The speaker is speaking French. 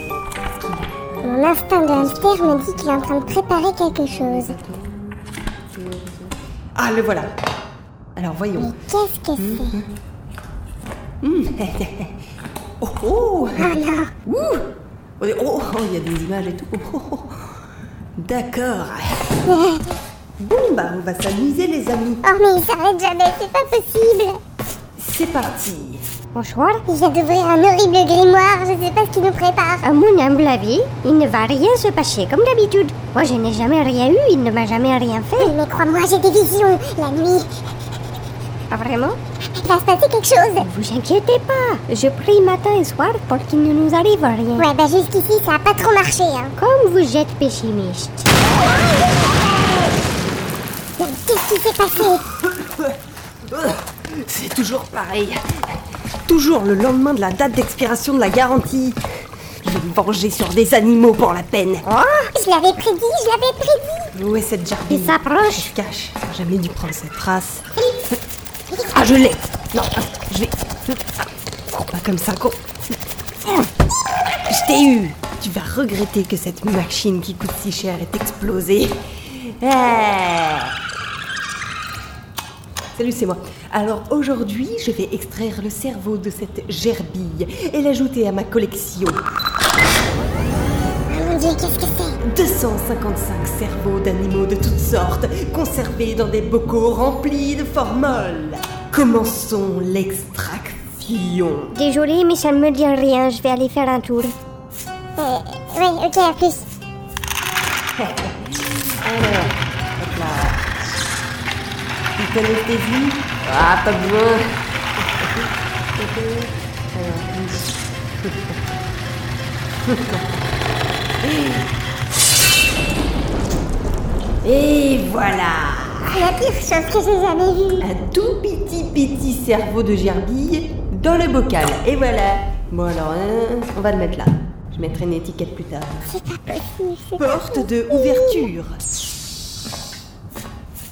Mon instinct de hamster me dit qu'il est en train de préparer quelque chose. Ah, le voilà. Alors, voyons. Mais qu'est-ce que c'est Oh, oh Oh non Ouh Oh, oh, oh, il y a des images et tout. Oh, oh, oh. D'accord. Bon, bah, on va s'amuser, les amis. Oh mais il s'arrête jamais, c'est pas possible C'est parti. Bonjour. Il vient d'ouvrir un horrible grimoire, je sais pas ce qu'il nous prépare. À mon humble avis, il ne va rien se passer comme d'habitude. Moi, je n'ai jamais rien eu, il ne m'a jamais rien fait. Oui, Oh, mais crois-moi, j'ai des visions. La nuit, Pas Ah, vraiment il va se passer quelque chose. Ne vous inquiétez pas. Je prie matin et soir pour qu'il ne nous arrive rien. Ouais, bah jusqu'ici, ça a pas trop marché, hein. Comme vous êtes pessimiste. Mais qu'est-ce qui s'est passé Oh, C'est toujours pareil. Toujours le lendemain de la date d'expiration de la garantie. Je vais me venger sur des animaux pour la peine. Oh. Je l'avais prédit, je l'avais prédit. Où est cette jardine Il s'approche. Je cache. J'ai jamais dû prendre cette trace. Ah, je l'ai. Non, je vais. Ah, Pas comme ça qu'on. Je t'ai eu. Tu vas regretter que cette machine qui coûte si cher ait explosé. Eh. Ah. Salut, c'est moi. Alors aujourd'hui, je vais extraire le cerveau de cette gerbille et l'ajouter à ma collection. Ah mon dieu, qu'est-ce que c'est 255 cerveaux d'animaux de toutes sortes, conservés dans des bocaux remplis de formol. Commençons l'extraction. Désolée, mais ça ne me dit rien. Je vais aller faire un tour. euh, Ouais, ok, à plus. Alors, hop là. Tu connais tes vies Ah, pas besoin. Et voilà Oh, La pire chose que j'ai jamais vue. un tout petit petit cerveau de gerbille dans le bocal. Et voilà. Bon alors, hein, on va le mettre là. Je mettrai une étiquette plus tard. C'est pas possible, c'est pas Porte de ouverture.